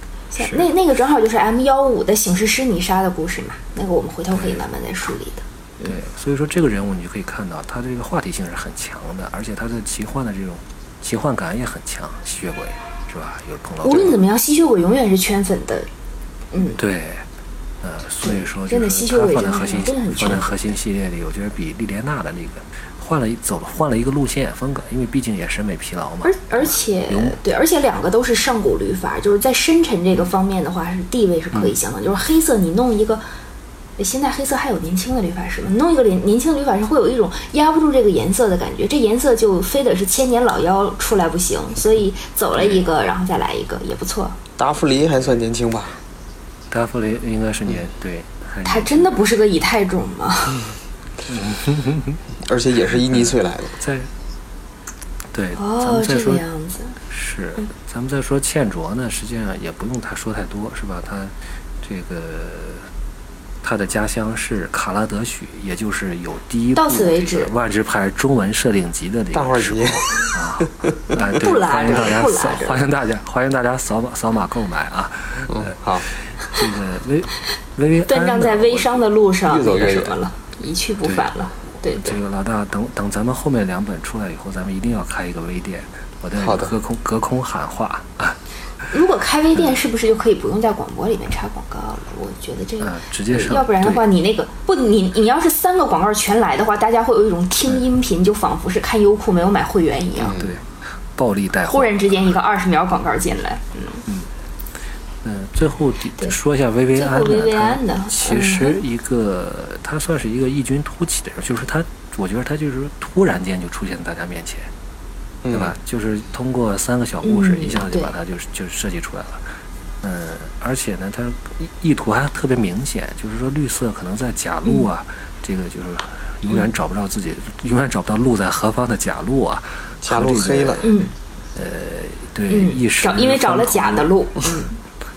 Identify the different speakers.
Speaker 1: 像
Speaker 2: 是
Speaker 1: 那那个正好就是 M 幺五的醒世师泥沙的故事嘛，那个我们回头可以慢慢再梳理的。
Speaker 2: 对，所以说这个人物你就可以看到，他这个话题性是很强的，而且他的奇幻的这种奇幻感也很强，吸血鬼是吧？有碰到
Speaker 1: 无
Speaker 2: 这
Speaker 1: 论
Speaker 2: 种
Speaker 1: 怎么样，吸血鬼永远是圈粉的，嗯，
Speaker 2: 对，呃，所以说
Speaker 1: 真
Speaker 2: 就
Speaker 1: 的
Speaker 2: 是
Speaker 1: 吸血
Speaker 2: 它
Speaker 1: 鬼
Speaker 2: 放在
Speaker 1: 真的
Speaker 2: 核心
Speaker 1: 真的很
Speaker 2: 放在
Speaker 1: 全
Speaker 2: 核心系列里，我觉得比莉莲娜的那个换了一走了换了一个路线风格，因为毕竟也审美疲劳嘛
Speaker 1: 而。而且
Speaker 2: 有
Speaker 1: 对，而且两个都是上古律法，就是在深沉这个方面的话，是地位是可以相等。就是黑色，你弄一个，哎现在黑色还有年轻的律法师吗？你弄一个年年轻的律法师，会有一种压不住这个颜色的感觉。这颜色就非得是千年老妖出来不行，所以走了一个，然后再来一个也不错。达
Speaker 3: 达芙妮还算年轻吧？
Speaker 2: 达芙雷应该是
Speaker 1: 嗯
Speaker 2: 年对，还
Speaker 1: 他真的不是个以太种吗？
Speaker 3: 而且也是伊尼翠来的。
Speaker 2: 在对，咱
Speaker 1: 哦
Speaker 2: 们，再
Speaker 1: 这
Speaker 2: 说
Speaker 1: 个样子。
Speaker 2: 是，咱们再说倩卓呢，实际上也不用他说太多，是吧？他这个他的家乡是卡拉德许，也就是有第一
Speaker 1: 到
Speaker 2: 部
Speaker 1: 此为
Speaker 2: 这个
Speaker 1: 止
Speaker 2: 万智牌中文设定集的这
Speaker 3: 大
Speaker 2: 个
Speaker 3: 画
Speaker 2: 时
Speaker 3: 集，
Speaker 2: 啊，啊，对，
Speaker 1: 不拉
Speaker 2: 欢迎大
Speaker 1: 着
Speaker 2: 家
Speaker 1: 不
Speaker 2: 扫
Speaker 1: 拉着，
Speaker 2: 欢迎大家，欢迎大家扫码扫码购买啊！
Speaker 3: 嗯，好，
Speaker 2: 这个薇薇薇
Speaker 1: 断
Speaker 2: 安
Speaker 1: 章
Speaker 2: 呢
Speaker 1: 在微
Speaker 2: 我
Speaker 1: 商的路上，
Speaker 3: 越走越
Speaker 1: 那个什
Speaker 3: 远
Speaker 1: 么了，一去不
Speaker 2: 对
Speaker 1: 返了。对对
Speaker 2: 这。个老大，等等，咱们后面两本出来以后，咱们一定要开一个微店，我在
Speaker 3: 好的
Speaker 2: 隔空隔空喊话啊，
Speaker 1: 如果开微店，是不是就可以不用在广播里面插广告了？我觉得这个，
Speaker 2: 呃直接
Speaker 1: 嗯
Speaker 2: 上
Speaker 1: 要不然的话，你那个不，你你要是三个广告全来的话，大家会有一种听音频就仿佛是看优酷没有买会员一样，
Speaker 2: 对，暴力带货。
Speaker 1: 忽然之间一个二十秒广告进来，
Speaker 2: 嗯，最后得说一下薇薇安
Speaker 1: 最后薇薇
Speaker 2: 呢
Speaker 1: 安，呢嗯
Speaker 2: 她其实一个她算是一个异军突起的人，就是她，我觉得她就是突然间就出现在大家面前，
Speaker 3: 嗯
Speaker 2: 对吧？就是通过三个小故事，
Speaker 1: 嗯
Speaker 2: 一下子就把它就是就设计出来了。嗯，而且呢，它意意图还特别明显，就是说绿色可能在假路啊，
Speaker 1: 嗯
Speaker 2: 这个就是永远找不到自己，永远找不到路在何方的假路啊，
Speaker 3: 加路黑了，
Speaker 1: 嗯
Speaker 2: 对，一
Speaker 1: 嗯，
Speaker 2: 时嗯
Speaker 1: 找因为找了
Speaker 2: 风头
Speaker 1: 假的路，